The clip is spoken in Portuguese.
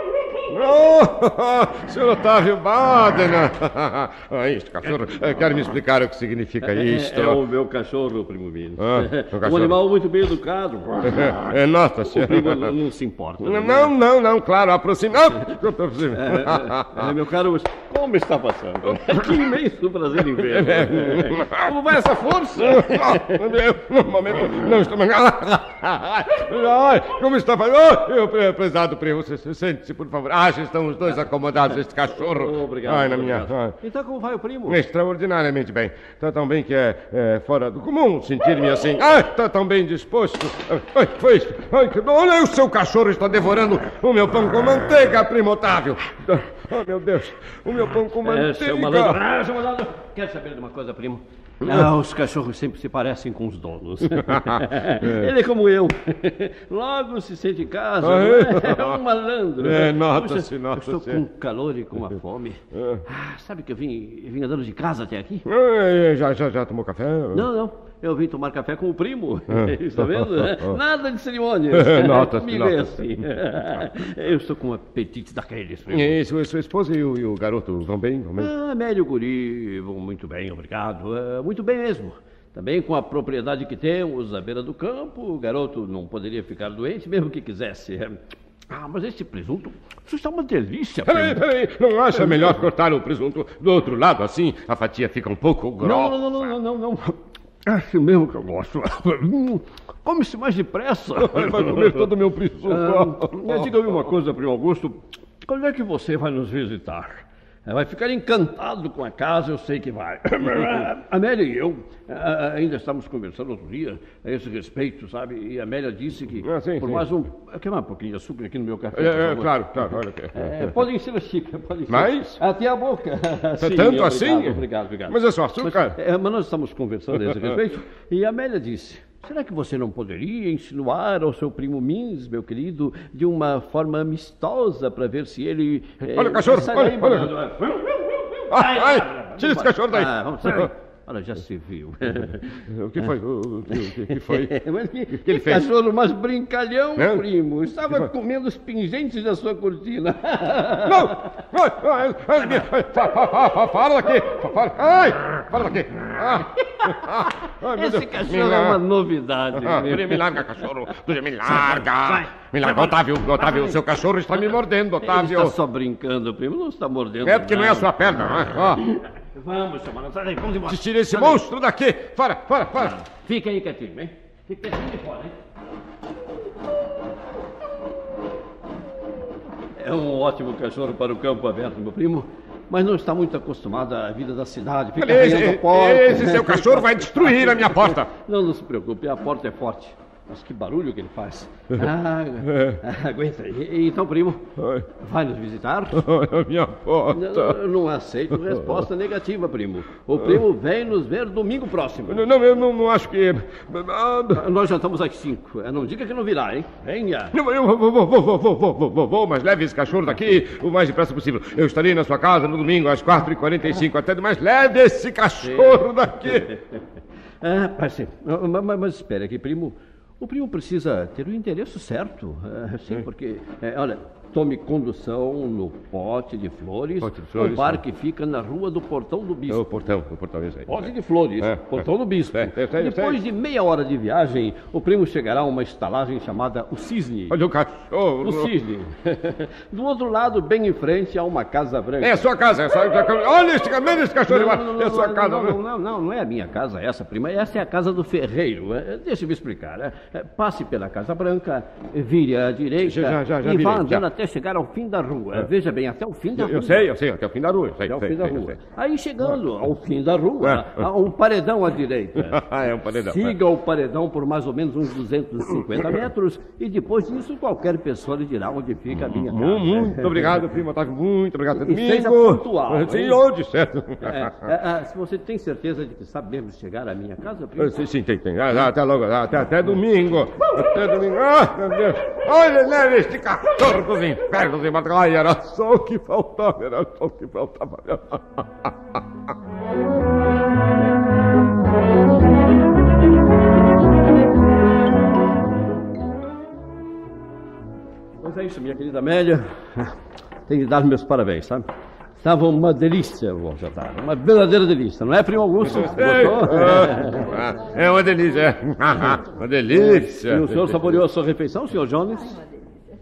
Oh, senhor Otávio Baden! Ah, isto, cachorro. eh, Quer me explicar o que significa isto? É, é o meu cachorro, primo Minos. Ah, o um animal muito bem educado. É, nota, O senhor. primo não, se importa. Não, não, não, não, claro, aproxima. Ah. É, é, meu caro, como está passando? Que imenso prazer em ver. Como vai essa força? No momento, não estou. Ai, como está? Oh, eu, pre- prezado primo, se- se- sente-se, por favor. Ah, já estão os dois acomodados, este cachorro. Obrigado. Ai, na minha. ai. Então, como vai o primo? Extraordinariamente bem. Está tão bem que é, é fora do comum sentir-me assim. Ai, está tão bem disposto. Ai, foi isso? Ai, que... Olha, o seu cachorro está devorando o meu pão com manteiga, primo Otávio. Oh, meu Deus, o meu pão com É, seu manteiga. malandro. Ah, seu malandro. Quer saber de uma coisa, primo? Ah, os cachorros sempre se parecem com os donos. Ele é como eu. Logo se sente em casa. Ah, é? é? É um malandro. É, nota-se, Puxa, nota-se. Eu estou com calor e com uma fome. É. Ah, sabe que eu vim, eu vim andando de casa até aqui? Já, já, já tomou café? Não, não. Eu vim tomar café com o primo. Ah. Está vendo? Nada de cerimônias. Nota-se, Comigo é nota-se. assim. Eu estou com um apetite daqueles. E sua, sua esposa e o, e o garoto vão bem? Vão bem? Ah, Médio Guri, vão muito bem, obrigado. Ah, muito bem mesmo. Também com a propriedade que temos à beira do campo, o garoto não poderia ficar doente mesmo que quisesse. Ah, mas esse presunto, isso está uma delícia. Peraí, peraí, não acha melhor cortar o presunto do outro lado assim? A fatia fica um pouco grossa. Não, não, não, não, não, não. Acho mesmo que eu gosto. Come-se mais depressa. Vai comer todo o meu presunto. Ah, Diga-me uma coisa, primo Augusto. Quando é que você vai nos visitar? Vai ficar encantado com a casa, eu sei que vai. Amélia e eu ainda estamos conversando outro dia a esse respeito, sabe? E a Amélia disse que Ah, sim, por sim. mais um... Quer um pouquinho de açúcar aqui no meu café? É, é, claro, claro, olha aqui. É, podem ser a xícara, podem ser. Mais? Até a boca. Sim, tanto obrigado, assim? Obrigado, obrigado. Mas é só açúcar? Mas, é, mas nós estamos conversando a esse respeito e a Amélia disse: será que você não poderia insinuar ao seu primo Mins, meu querido, de uma forma amistosa para ver se ele. eh, Olha o cachorro, olha, olha. mano. Ai, ai, tira esse cachorro daí. Ah, vamos sair. Olha, já se viu. O que foi? O, o- o que, foi? Mas que, que ele que fez? cachorro mais brincalhão, Não? primo. Estava comendo os pingentes da sua cortina. Não! Fala daqui! fa- Fala, ai! Fala daqui! Ah, ai, meu Esse cachorro é uma novidade. Ah, me larga, cachorro! Me larga! vai. Me larga, Otávio! Otávio, o seu cachorro está me mordendo, Ele Otávio! está só brincando, primo. Não está mordendo. É porque não é a sua perna? Ó, Vamos, seu mano. Sai daí, vamos embora. te tira esse monstro daqui! Fora, fora, fora! Fica aí quietinho, hein? Fica quietinho de fora, hein? É um ótimo cachorro para o campo aberto, meu primo, mas não está muito acostumado à vida da cidade. Fica Esse, a porta. esse seu cachorro vai destruir a minha porta! Não, não se preocupe, a porta é forte. Mas que barulho que ele faz. Ah, É. aguenta aí. Então, primo, vai nos visitar? Minha porta! Não, eu não aceito resposta negativa, primo. O primo vem nos ver domingo próximo. Não, não, eu não, não acho que. Nós já estamos às cinco. Não diga que não virá, hein? Venha. Não, eu vou, vou, vou, vou, vou, vou, vou, vou, mas leve esse cachorro daqui o mais depressa possível. Eu estarei na sua casa no domingo às 4h45, até demais. Leve esse cachorro daqui! Ah, parceiro, mas, mas, mas espere aqui, primo. O primo precisa ter o endereço certo. Ah, sim, porque, é, olha, tome condução no Pote de Flores. Pote de Flores, O bar que fica na rua do Portão do É Bispo. o portão, o portão, esse aí. Pote de Flores, É, Portão é. do Bispo. É, sei, eu Depois de meia hora de viagem, o primo chegará a uma estalagem chamada O Cisne. Olha o cachorro! O Cisne. Do outro lado, bem em frente, há uma casa branca. É a sua casa, é Olha esse, olha esse cachorro! Não, não, não, é a sua não, casa, não, não, não, não, é a minha casa essa, prima. Essa é a casa do ferreiro. É, Deixa eu me explicar. é. É, Passe pela Casa Branca, vire à direita Já, já, já e vá andando já. Até chegar ao fim da rua. É. Veja bem, até o fim da Eu, rua. eu sei, eu sei, até o fim da rua. Sei, Até o sei, fim da sei, eu rua. Aí chegando ao fim da rua, É. há um paredão à direita. Ah, é um paredão. Siga o paredão por mais ou menos uns 250 metros e depois disso qualquer pessoa lhe dirá onde fica a minha casa. Mu- Muito obrigado, primo Otávio, muito obrigado. E seja domingo. pontual, Sim, hein? onde, certo? É, é, é, se você tem certeza de que sabe mesmo chegar à minha casa, primo? Sim, sim, tem, tem. Ah, ah, até logo, ah, até, até domingo. Até domingo. Ah, meu Deus. Olha, leve este cachorro infernos e mata. Ai, era só o que faltava, era só o que faltava. Pois é isso, minha querida Amélia. tenho que dar meus parabéns, sabe? Estava uma delícia o jantar, uma verdadeira delícia, não é, primo Augusto? Gostou? Ah, É uma delícia. Uma delícia. E o senhor saboreou a sua refeição, senhor Jones?